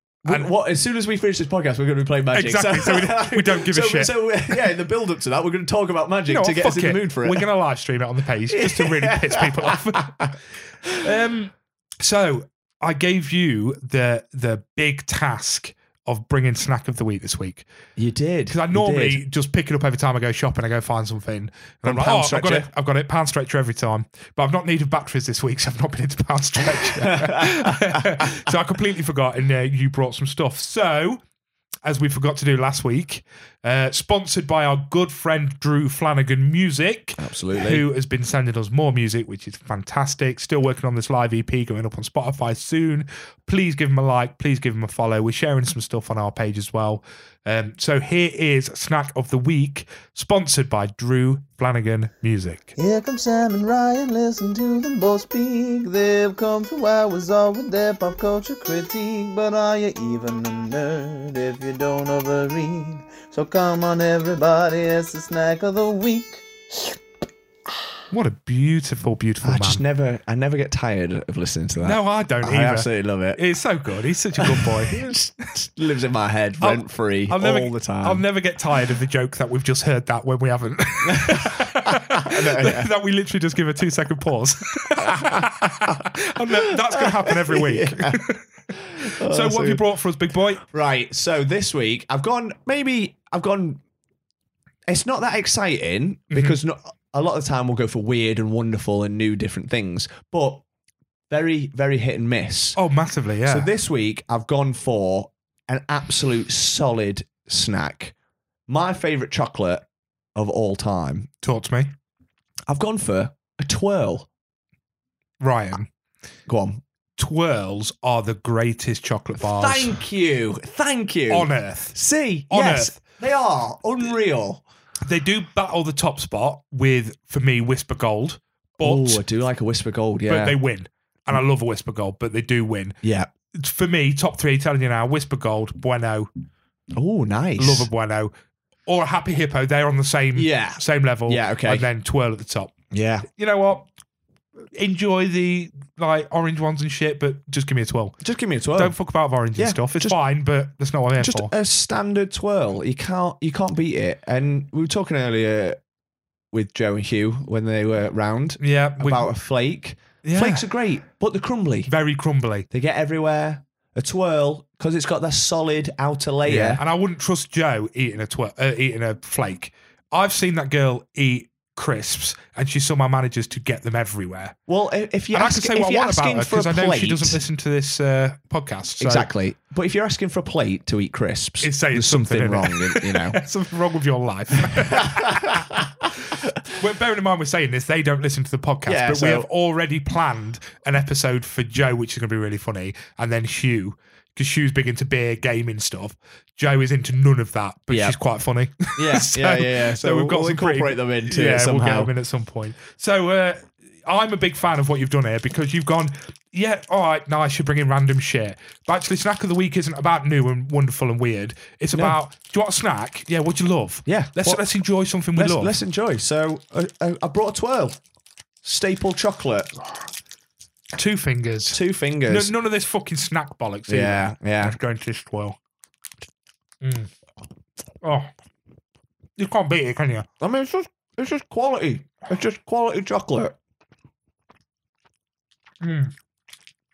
We- And- what, as soon as we finish this podcast, we're going to be playing magic. Exactly, so we- we don't give a so- shit. So uh, yeah, in the build up to that, we're going to talk about magic You know to what, get us fuck in the it. mood for it. We're going to live stream it on the page just to really piss people off. um, so I gave you the the big task of bringing snack of the week this week you did because I normally just pick it up every time I go shopping. I go find something. And I'm And like, pound oh, I've got stretcher. it. I've got it. Pound stretcher every time. But I've not needed batteries this week, so I've not been into pound stretcher. so I completely forgot, and uh, you brought some stuff. So. As we forgot to do last week, uh, sponsored by our good friend Drew Flanagan Music, absolutely. who has been sending us more music, which is fantastic. Still working on this live EP going up on Spotify soon. Please give him a like. Please give him a follow. We're sharing some stuff on our page as well. Um, so here is Snack of the Week, sponsored by Drew Flanagan Music. Here come Sam and Ryan, listen to them both speak. They've come two hours on with their pop culture critique. But are you even a nerd if you don't overread? So come on, everybody, it's the snack of the week. What a beautiful, beautiful I man. just never, I never get tired of listening to that. no, I don't I either. absolutely love it. It's so good. He's such a good boy. It just lives in my head, I'll- rent free, all I'll never- the time. I'll never get tired of the joke that we've just heard that when we haven't. yeah. that we literally just give a two second pause. And that- that's going to happen every week. Oh, so, what have good. you brought for us, big boy? Right. So this week I've gone maybe I've gone it's not that exciting Mm-hmm. because not, a lot of the time we'll go for weird and wonderful and new different things, but very very hit and miss. Oh, massively, yeah. So this week I've gone for an absolute solid snack. My favorite chocolate of all time. Talk to me. I've gone for a twirl. Ryan, Go on. twirls are the greatest chocolate bars Thank you. Thank you. on earth. See, On yes, earth. they are unreal. They do battle the top spot with, for me, Whisper Gold, but, oh, I do like a whisper gold. Yeah, but they win. And I love a Whisper Gold, but they do win. yeah. It's- For me, top three, telling you now, Whisper Gold, Bueno, Oh, nice. Love a Bueno, or a Happy Hippo. They're on the same Yeah. same level. Yeah, okay. And then twirl at the top. Yeah. you know what? Enjoy the like orange ones and shit, but just give me a twirl. Just give me a twirl. Don't fuck about with orange Oh. Yeah, and stuff. It's just- fine, but that's not what I'm here just for. a standard twirl. You can't you can't beat it. And we were talking earlier with Joe and Hugh when they were round yeah, we- about a flake. yeah. Flakes are great, but they're crumbly. very crumbly. They get everywhere. A twirl because it's got that solid outer layer. and I wouldn't trust Joe eating a twirl, uh, eating a flake. I've seen that girl eat crisps, and she somehow manages to get them everywhere. Well, i- if you and I ask, can say if what I you're want asking about her for a because I know plate, she doesn't listen to this uh, podcast. So exactly. But if you're asking for a plate to eat crisps, It's saying there's something, something wrong. isn't you know. something wrong with your life. Well, bearing in mind we're saying this, they don't listen to the podcast, Yeah, but so- we have already planned an episode for Joe, which is going to be really funny, and then Hugh, because Hugh's big into beer, gaming stuff. Joe is into none of that, but Yeah. she's quite funny. Yeah, So- yeah, yeah, yeah. so So, we've we've got got to some pretty- incorporate them into yeah, it we'll somehow. get him in at some point. So uh, I'm a big fan of what you've done here because you've gone, yeah, all right, nice, you're bringing random shit. But actually, snack of the week isn't about new and wonderful and weird. It's about, do you want a snack? Yeah, what do you love? Yeah, Let's what- let's enjoy something we let's, love. let's enjoy. So uh, uh, I brought a twirl, staple chocolate, Two fingers. two No, fingers. none of this fucking snack bollocks. either. yeah, yeah. I'm going to this twirl. Mm. Oh, you can't beat it, can you? I mean, it's just it's just quality. It's just quality chocolate. Mm.